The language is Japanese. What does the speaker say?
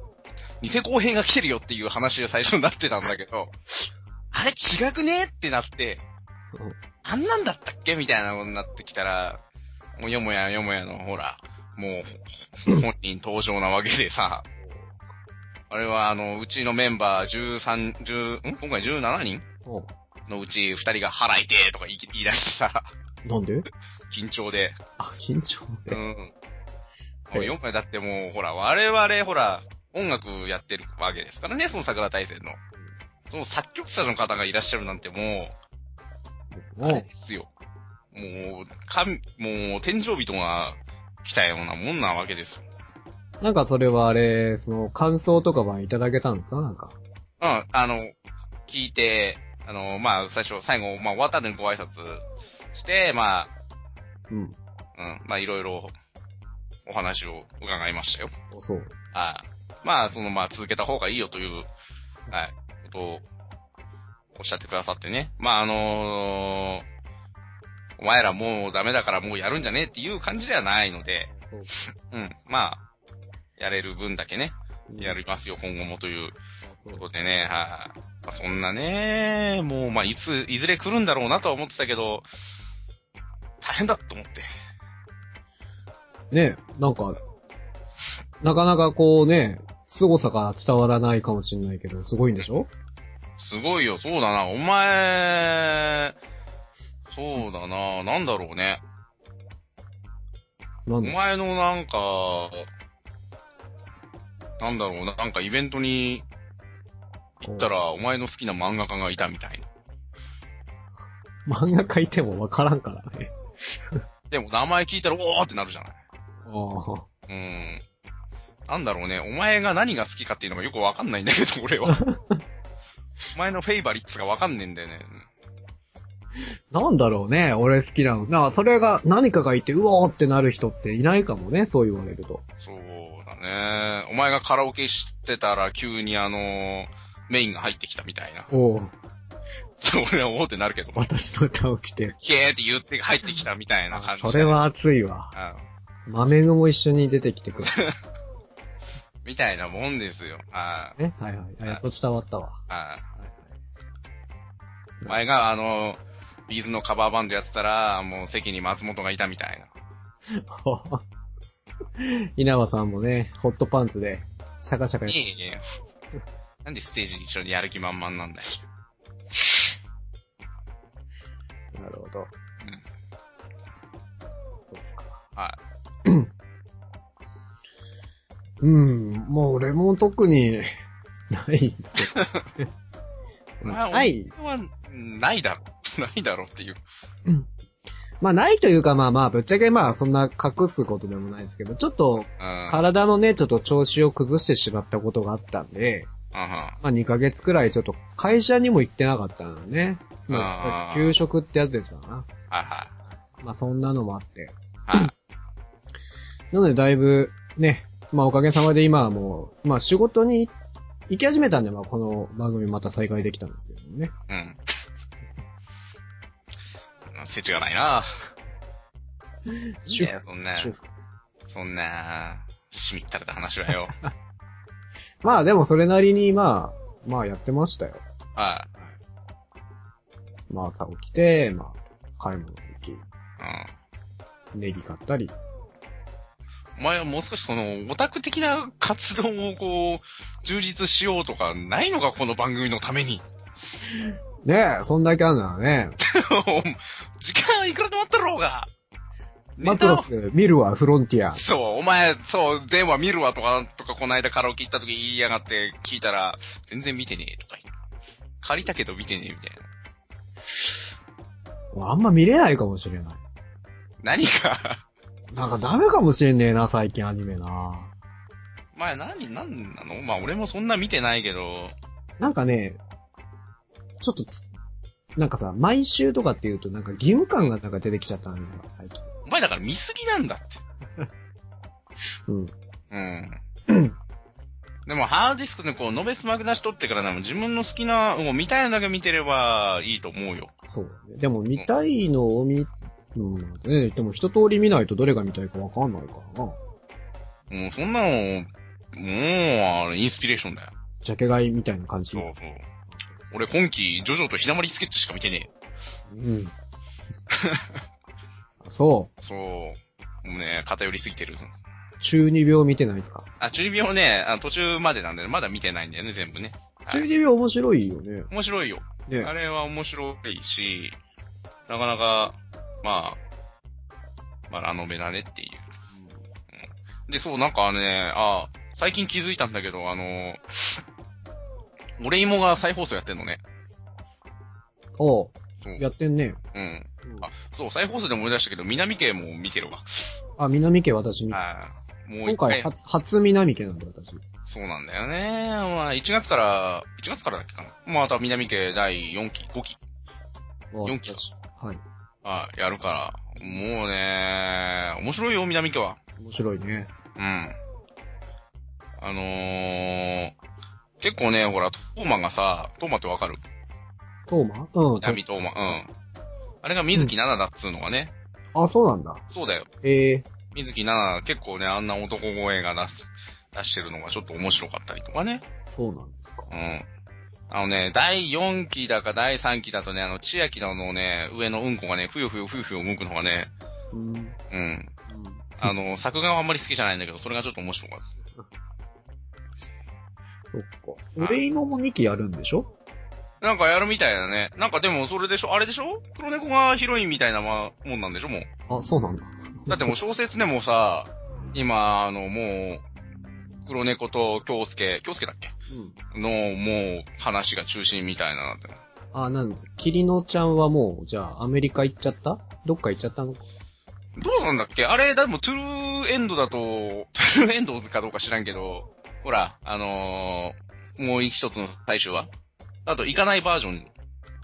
偽公平が来てるよっていう話が最初になってたんだけど、あれ違くねってなってうん、あんなんだったっけみたいなことになってきたら、もうよもやよもやの、ほら、もう、本人登場なわけでさ、あれはあの、うちのメンバー13、10、ん今回17人おうのうち二人が払いてーとか言い言い出してさ、なんで緊張で。あ、緊張うで。ん。ええ4回だってもう、ほら、我々、ほら、音楽やってるわけですからね、その桜大戦の。その作曲者の方がいらっしゃるなんてもう、あれもですよ。もう、神、もう、天井人が来たようなもんなわけですよ。う、なんかそれはあれ、その、感想とかはいただけたんですかなんか。うん、あの、聞いて、あの、まあ、最初、最後、まあ、終わったんでご挨拶して、まうん。あ、うん、まあ、いろいろ、お話を伺いましたよ。そう。はい。まあ、その、まあ、続けた方がいいよという、はい、ことを、おっしゃってくださってね。まあ、あのーお前らもうダメだからもうやるんじゃねえっていう感じではないので、そう うん、まあ、やれる分だけね、や。りますよ、今後もというあそといううことでね、はい、まあそんなね、もう、まあ、いつ、いずれ来るんだろうなとは思ってたけど、大変だと思って。ねなんか、なかなかこうね、凄さが伝わらないかもしれないけど、すごいんでしょすごいよ、そうだな、お前、そうだな、なんだろうね。なおんだ前のなんか、なんだろうな、なんかイベントに行ったら、お前の好きな漫画家がいたみたいな。漫画書いてもわからんからね。でも名前聞いたら、おーってなるじゃない。ああ。うん。なんだろうね、お前が何が好きかっていうのがよくわかんないんだけど、俺は。お前のフェイバリッツがわかんねえんだよね。なんだろうね、俺好きなの。なんか、それが、何かがいて、うおーってなる人っていないかもね、そう言われると。そうだね。お前がカラオケしてたら急にあのメインが入ってきたみたいな。おうそう、俺はおーってなるけど、私の歌を着て。ひえーって言って入ってきたみたいな感じだそね、れは熱いわ。うん。豆具も一緒に出てきてくる。みたいなもんですよ。あね、 はいはい。あやっと伝わったわ。 あ、ああ。はいはいお前があのビーズのカバーバンドやってたら、もう席に松本がいたみたいな。稲葉さんもね、ホットパンツで、シャカシャカやっいてえいえ。なんでステージ一緒にやる気満々なんだよ。なるほど。うんそうですか。はうん、もう俺も特に、ないんですけ い。ど。まあない。俺は、うんないだろ。 ないだろっていう。まあないというかまあまあ、ぶっちゃけまあそんな隠すことでもないですけど、ちょっとうん。体のね、ちょっと調子を崩してしまったことがあったんで、うんうんまあ2ヶ月くらいちょっと会社にも行ってなかったのね。まああ、ー給食ってやつですわな。はいはまあそんなのもあって。い。はい。なのでだいぶね、まあおかげさまで今はもう、まあ仕事に行き始めたんで、まあこの番組また再開できたんですけどもね。うん。 せちがないな。いいねそんな主婦そんな、しみったれた話はよ。まあでもそれなりにまあ、まあやってましたよ。はまあ朝起きて、まあ買い物行き、い。うん。ネギ買ったり。お前はもう少しその、オタク的な活動をこう、充実しようとか、ないのか、この番組のために。 ねえ、そんだけあるならね、時間いくらでもあったろうが。マトロネス、見るわ、フロンティタアを。そう、お前、そう、電話見るわとか、とか、この間カラオケ行った時言いやがって聞いたら、全然見てねえとか言って借りたけど見てねえみたいな。あんま見れないかもしれない。何か、なんかダメかもしれねえな、最近アニメな。お前何、何なのまあ俺もそんな見てないけど、なんかね、ちょっとつ、なんかさ、毎週とかって言うとなんか義務感がなんか出てきちゃったんだよ、最近。お前だから見すぎなんだって。うん。うん。でもハードディスクでこう、ノベスマグナし取ってからでも自分の好きな、もう見たいのだけ見てればいいと思うよ。そうだね。でも見たいのを見、うん、なんてね、でも一通り見ないとどれが見たいかわかんないからな。もうそんなの、もう、あれ、インスピレーションだよ。ジャケ買いみたいな感じそうでそうす。。俺今季、ジョジョとひなまりスケッチしか見てねうん。 そえ。そう。もうね、偏りすぎてる。う。中二病見てないですかあ、中二病ね、あ途中までなんだよ。まだ見てないんだよね、全部ね。はい中二病面白いよね。面白いよ。ねあ。れは面白いし、なかなか、まあ、まあ、ラノベだねっていう。で、そう、なんかね、あ最近気づいたんだけど、あのー、俺芋が再放送やってんのね。おうそう。やってんね。うん。あ、そう、再放送でも思い出したけど、南家も見てるわ。あ、南家私見た。あーもう今一回回。初、初南家なんだ、私。そうなんだよね。まあ、1月から、1月からだっけかな。まあ、あとは南家第4期、5期、四期私はい。あやるから。もうね、面白いよ、南家は。面白いね。うん。あのー、結構ね、ほら、トーマがさ、トーマってわかるトーマうん。トー南トーマ、うん。あれが水木奈々だっつうのがね、あ、そうなんだ。そうだよ。ええ水木奈々、結構ね、あんな男声が出す、出してるのがちょっと面白かったりとかね。そうなんですか。うん。あのね、第4期だか第3期だとね、あの、千秋のあのね、上のうんこがね、ふよふよふよふよ動くのがね、うん。うんうん。あの、作画はあんまり好きじゃないんだけど、それがちょっと面白かっそっか。俺今も2期やるんでしょた。なんかやるみたいだね。なんかでもそれでしょ、あれでしょ黒猫がヒロインみたいなまもんなんでしょもう。あ、そうなんだ。だってもう小説でもさ、今、あの、もう、黒猫と京介、京介だっけ うん。の、もう、話が中心みたいななって。あ、なんだ。キリノちゃんはもう、じゃあ、アメリカ行っちゃったどっか行っちゃったのどうなんだっけあれ、でも、トゥルーエンドだと、トゥルーエンドかどうか知らんけど、ほら、あのーもう一つの最終話あと、行かないバージョン